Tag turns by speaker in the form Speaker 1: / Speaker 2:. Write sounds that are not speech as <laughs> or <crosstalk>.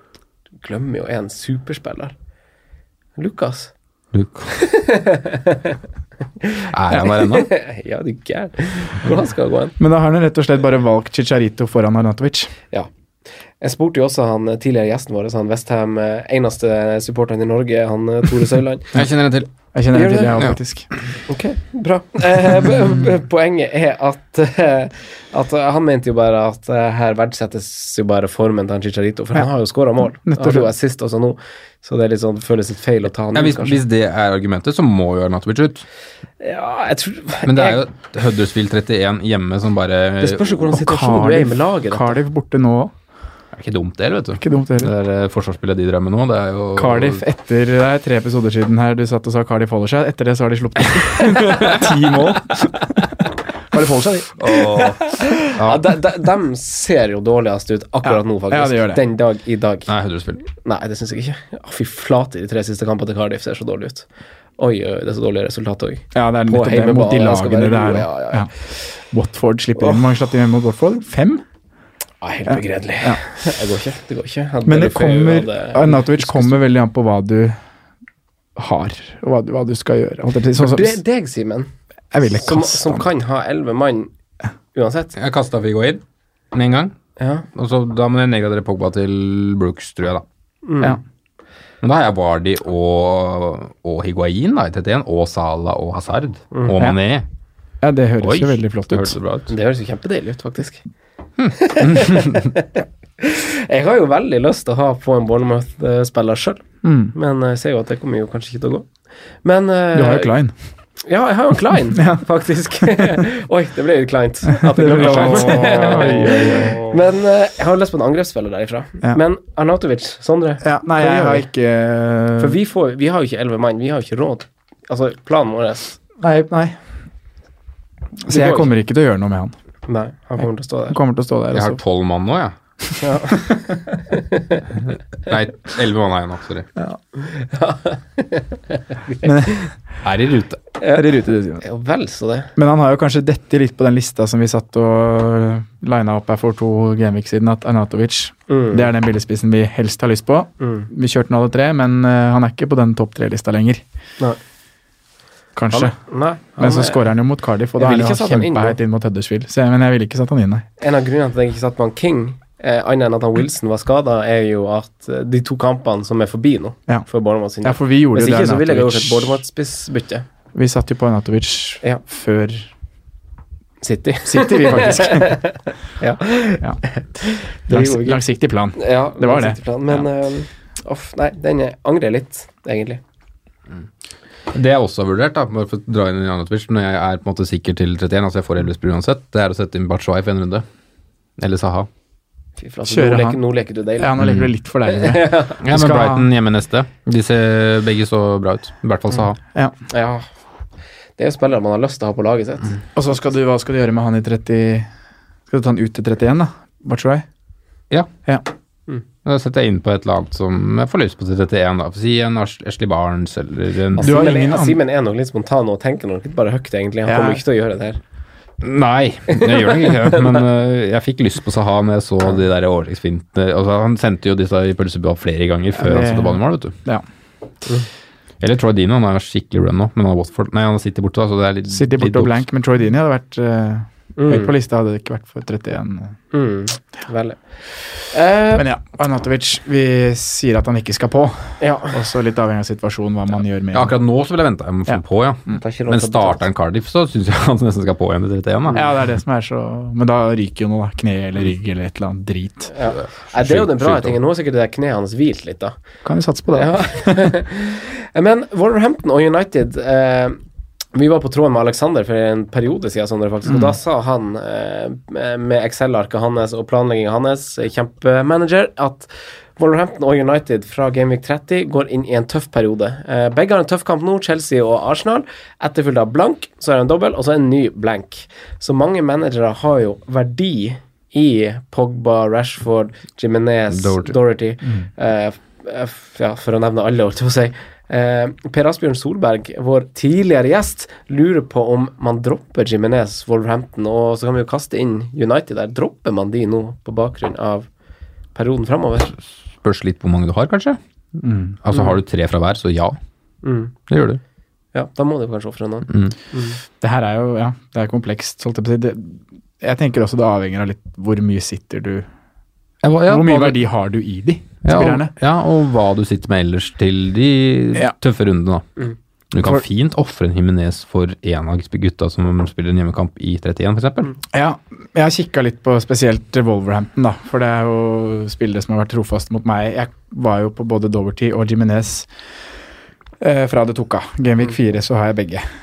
Speaker 1: Du glemmer jo en superspiller. Lukas.
Speaker 2: <laughs> Luke Er han der ennå?
Speaker 1: <laughs> ja, du er gæren. Hvordan skal det gå hen?
Speaker 3: Men da har han jo rett og slett bare valgt Chicharito foran Arnatovic.
Speaker 1: Ja. Jeg spurte jo også han eh, tidligere gjesten vår, han Westham, eh, eneste supporteren i Norge, han eh, Tore Søyland.
Speaker 2: Jeg kjenner en til.
Speaker 3: Jeg kjenner
Speaker 1: Gjør
Speaker 3: det til,
Speaker 1: det?
Speaker 3: jeg òg,
Speaker 2: Ja.
Speaker 3: faktisk.
Speaker 1: <laughs> Ok, bra. <laughs> Eh, b- b- poenget er at, eh, at eh, han mente jo bare at eh, her verdsettes jo bare formen til han Chicharito, for han har jo skåra mål. Han
Speaker 3: nettopp.
Speaker 1: har jo assist også nå, så det er litt sånn, føles litt feil å ta han
Speaker 2: Ja,
Speaker 1: ut,
Speaker 2: hvis,
Speaker 1: kanskje.
Speaker 2: hvis det er argumentet, så må jo Arnatovic ut.
Speaker 1: Ja, jeg tror
Speaker 2: Men det er
Speaker 1: jeg-
Speaker 2: jo Huddersfield 31 hjemme som bare
Speaker 1: det spørs jo hvordan
Speaker 3: Og
Speaker 1: situasjonen du er i med laget. da.
Speaker 3: Cardiff borte nå òg.
Speaker 2: er ikke dumt, det, vet du.
Speaker 3: Ikke dumt, det heller.
Speaker 2: Det er eh, forsvarsspillet de drev med nå, det er jo
Speaker 3: Cardiff etter Det er tre episoder siden her du satt og sa Cardiff holder seg. Etter det så har de sluppet <laughs> ti mål. Cardiff holder seg, de.
Speaker 2: Åh.
Speaker 1: Ja, de, de, de ser jo dårligst ut akkurat nå, faktisk.
Speaker 3: Ja, det gjør det.
Speaker 1: Den dag i dag.
Speaker 2: Nei, Huddersfield.
Speaker 1: Nei, det syns jeg ikke. Å, fy flate, de tre siste kampene til Cardiff ser så dårlig ut. Oi, oi, det er så dårlig resultat òg.
Speaker 3: Ja, det er
Speaker 1: På
Speaker 3: nettopp det
Speaker 1: hjemmebane, altså.
Speaker 3: mot de
Speaker 1: det skal være
Speaker 3: lagene det
Speaker 1: gode,
Speaker 3: er.
Speaker 1: ja, ja, ja.
Speaker 3: Watford slipper inn. Hvor mange slapp de inn mot Watford? Fem?
Speaker 1: Ja, helt begredelig. Det går ikke. Det går ikke. Hadde
Speaker 3: Men det
Speaker 1: Delefeu
Speaker 3: kommer
Speaker 1: hadde-
Speaker 3: Arnatovic kommer veldig an på hva du har, og hva du, hva du skal gjøre. Alt det, sånn,
Speaker 1: Du er
Speaker 3: som-
Speaker 1: deg, Simen,
Speaker 3: jeg ville
Speaker 1: som,
Speaker 3: kaste
Speaker 1: som
Speaker 3: han.
Speaker 1: kan ha elleve mann uansett.
Speaker 2: Jeg kasta Figoid med en gang,
Speaker 1: Ja.
Speaker 2: og så da må jeg nedgradere Pogba til Brooks, tror jeg, da.
Speaker 3: Ja.
Speaker 2: Men da har jeg Vardi og, og Higuain da, i 31, og Sala og Hazard. Og
Speaker 3: Ja.
Speaker 2: Mané.
Speaker 3: ja, det høres
Speaker 2: Oi,
Speaker 3: jo veldig flott
Speaker 2: det hørtes
Speaker 3: ut.
Speaker 2: bra ut.
Speaker 1: Det høres jo kjempedeilig ut, faktisk.
Speaker 3: Hm.
Speaker 1: <laughs> jeg har jo veldig lyst til å ha på en Bournemouth-spiller sjøl,
Speaker 3: Mm.
Speaker 1: men eh, jeg ser jo at det kommer jo kanskje ikke til å gå. Men eh,
Speaker 3: Du har jo Klein. <laughs>
Speaker 1: Ja, jeg har jo en Klein, faktisk. <laughs> Oi, det ble litt
Speaker 3: <laughs>
Speaker 1: kleint. At det ble kleint.
Speaker 3: Åh.
Speaker 1: <laughs> Men eh, jeg har lyst på en angrepsspiller derifra.
Speaker 3: Ja.
Speaker 1: Men Arnautovic, Sondre
Speaker 3: Ja, nei, jeg har ikke
Speaker 1: For vi, får, vi har jo ikke elleve mann, vi har jo ikke råd. Altså, planen vår
Speaker 3: Nei, nei. Så
Speaker 1: Det
Speaker 3: jeg
Speaker 1: går
Speaker 3: kommer ikke til å gjøre noe med han.
Speaker 1: Nei, han kommer til å stå
Speaker 3: Han
Speaker 1: der.
Speaker 3: kommer til å stå der.
Speaker 2: Jeg har
Speaker 3: og så-
Speaker 2: tolv mann nå, jeg. <laughs> Nei, 11 måneder igjen nå. Sorry.
Speaker 3: Men,
Speaker 2: Er i rute.
Speaker 3: er i rute, du, Simon.
Speaker 1: Ja vel, så det.
Speaker 3: Men han har jo kanskje dette litt på den lista som vi satt og lina opp her for to gameweek siden, at Arnatovic
Speaker 1: Mm.
Speaker 3: Det er den billigspissen vi helst har lyst på. Vi kjørte den alle tre, men eh, han er ikke på den topp tre-lista lenger.
Speaker 1: Nei.
Speaker 3: Kanskje.
Speaker 1: Nei, han
Speaker 3: men så
Speaker 1: er-
Speaker 3: skårer han jo mot Cardiff, og
Speaker 1: Jeg
Speaker 3: da
Speaker 1: ville
Speaker 3: er
Speaker 1: ikke
Speaker 3: han
Speaker 1: satt han inn,
Speaker 3: kjempeheit inn mot Huddersfield. Så, jeg- men jeg ville ikke satt han inn, nei.
Speaker 1: En av grunnene til at jeg ikke satt på han King, eh, annet enn at han Wilson var skada, er jo at eh, de to kampene som er forbi nå,
Speaker 3: Ja.
Speaker 1: for Bournemouth sin
Speaker 3: Ja, for vi gjorde
Speaker 1: Hvis
Speaker 3: jo
Speaker 1: ikke
Speaker 3: det.
Speaker 1: så ville jeg jo
Speaker 3: Arnautovic.
Speaker 1: sett Bournemouth-spissbytte.
Speaker 3: Vi satt jo på Arnatovic
Speaker 1: Ja.
Speaker 3: før
Speaker 1: City.
Speaker 3: City, vi faktisk.
Speaker 1: Ja.
Speaker 3: Ja.
Speaker 1: gjorde
Speaker 3: Langs,
Speaker 1: vi ikke.
Speaker 3: langsiktig plan.
Speaker 1: Ja,
Speaker 3: Det var
Speaker 1: den
Speaker 3: det.
Speaker 1: sitter planen, Men eh, off, nei, den jeg angrer litt, egentlig.
Speaker 2: Det jeg også har vurdert, da, bare for å dra inn i Arnatovic, når jeg er på en måte sikker til 31, altså jeg får Elvesbru uansett, det er å sette inn Batshuayi for en runde. Eller Saha.
Speaker 1: Fy flate,
Speaker 3: Kjører
Speaker 1: nå,
Speaker 3: han.
Speaker 1: leker, nå leker du deilig.
Speaker 3: Ja, nå legger det litt
Speaker 1: <laughs>
Speaker 3: for deg. Videre.
Speaker 2: Ja, men
Speaker 3: Skal-
Speaker 2: Brighton hjemme neste. De ser begge så bra ut. I hvert fall Saha.
Speaker 3: Ja.
Speaker 1: Ja. Det er jo spillere man har lyst til å ha på laget sitt.
Speaker 3: Og så skal du, hva skal du gjøre med han i 30 Skal du ta han ut til 31, da? Batshuay?
Speaker 2: Ja.
Speaker 3: Ja.
Speaker 2: Da setter jeg inn på et eller annet som jeg får lyst på til 31, da. Si en Ars- Ashley Barnes eller en
Speaker 3: Du har
Speaker 1: Simen
Speaker 3: ingen
Speaker 1: er-
Speaker 3: an-
Speaker 1: Simen er nok litt spontan og tenker nok litt bare høyt, egentlig. Han
Speaker 3: Ja.
Speaker 1: kommer ikke til å gjøre det her.
Speaker 2: Nei, jeg gjør nok ikke det, men øh, jeg fikk lyst på Saha når jeg så de der overleggsfintene. Altså, han sendte jo disse i pølsebua flere ganger før
Speaker 3: Ja, det-
Speaker 2: han satte ballen i mål, vet du.
Speaker 3: Ja.
Speaker 2: Eller Troy Dino, han er skikkelig run nå, men han, har Watford, nei, han sitter borte, da, så det er litt
Speaker 3: City
Speaker 2: litt
Speaker 3: borte
Speaker 2: dumt.
Speaker 3: og blank, men Troy Dini hadde vært eh, høyt på
Speaker 1: Mm.
Speaker 3: lista. Hadde det ikke vært for 31.
Speaker 1: Mm. Veldig. Eh,
Speaker 3: Men ja, Arnatovic, vi sier at han ikke skal på.
Speaker 1: ja.
Speaker 3: Også litt avhengig av situasjonen, hva man gjør med
Speaker 2: Ja, akkurat nå så vil jeg vente jeg må få
Speaker 3: Ja.
Speaker 2: på, ja.
Speaker 1: Tar ikke lov
Speaker 2: Men
Speaker 1: til å betale.
Speaker 2: starter han Cardiff, så syns jeg han nesten skal på igjen til 31, da.
Speaker 3: Ja, det er det som er så Men da ryker jo noe, da. Kne eller rygg eller et eller annet drit.
Speaker 1: Ja. Nei, det er jo den bra
Speaker 2: Skyld-
Speaker 1: tingen. Nå har sikkert det der kneet hans hvilt litt, da.
Speaker 3: Kan vi satse på det.
Speaker 1: Ja. <laughs> Men Wolverhampton og United eh, Vi var på tråden med Alexander for en periode siden, Sondre, faktisk, og da sa han, eh, med Excel-arket hans og planleggingen hans, kjempemanager, at Wolverhampton og United fra Gameweek 30 går inn i en tøff periode. Eh, begge har en tøff kamp nå, Chelsea og Arsenal. Etterfulgt av blank, så er det en dobbel, og så en ny blank. Så mange managere har jo verdi i Pogba, Rashford, Jimenez,
Speaker 2: Doherty.
Speaker 1: Doherty,
Speaker 2: Mm.
Speaker 1: eh, f- ja, for å nevne alle, holdt jeg på å si. Eh, per Asbjørn Solberg, vår tidligere gjest, lurer på om man dropper Jimenez, Wolverhampton, og så kan vi jo kaste inn United der. Dropper man de nå på bakgrunn av perioden framover?
Speaker 2: Spørs litt hvor mange du har, kanskje.
Speaker 3: Mm.
Speaker 2: Altså har du tre fra hver, så ja.
Speaker 1: Mm.
Speaker 2: Det gjør du.
Speaker 1: Ja, da må du kanskje ofre noen.
Speaker 3: Det her er jo ja, det er komplekst. holdt Jeg på å si. Det, jeg tenker også det avhenger av litt hvor mye sitter du
Speaker 2: Ja, hva- ja,
Speaker 3: Hvor mye
Speaker 2: hva-
Speaker 3: verdi har du i de
Speaker 2: Ja og,
Speaker 3: spillerne?
Speaker 2: ja, og hva du sitter med ellers til de
Speaker 3: Ja.
Speaker 2: tøffe rundene. da.
Speaker 1: Mm.
Speaker 2: Du kan
Speaker 3: For-
Speaker 2: fint ofre en Himinez for en av gutta som spiller en hjemmekamp i 31, f.eks.
Speaker 3: Ja, jeg har kikka litt på spesielt Wolverhampton, da. For det er jo spillere som har vært trofaste mot meg. Jeg var jo på både Doverty og Jiminez eh, fra det tok av.
Speaker 2: Mm.
Speaker 3: Gameweek 4 så har jeg begge.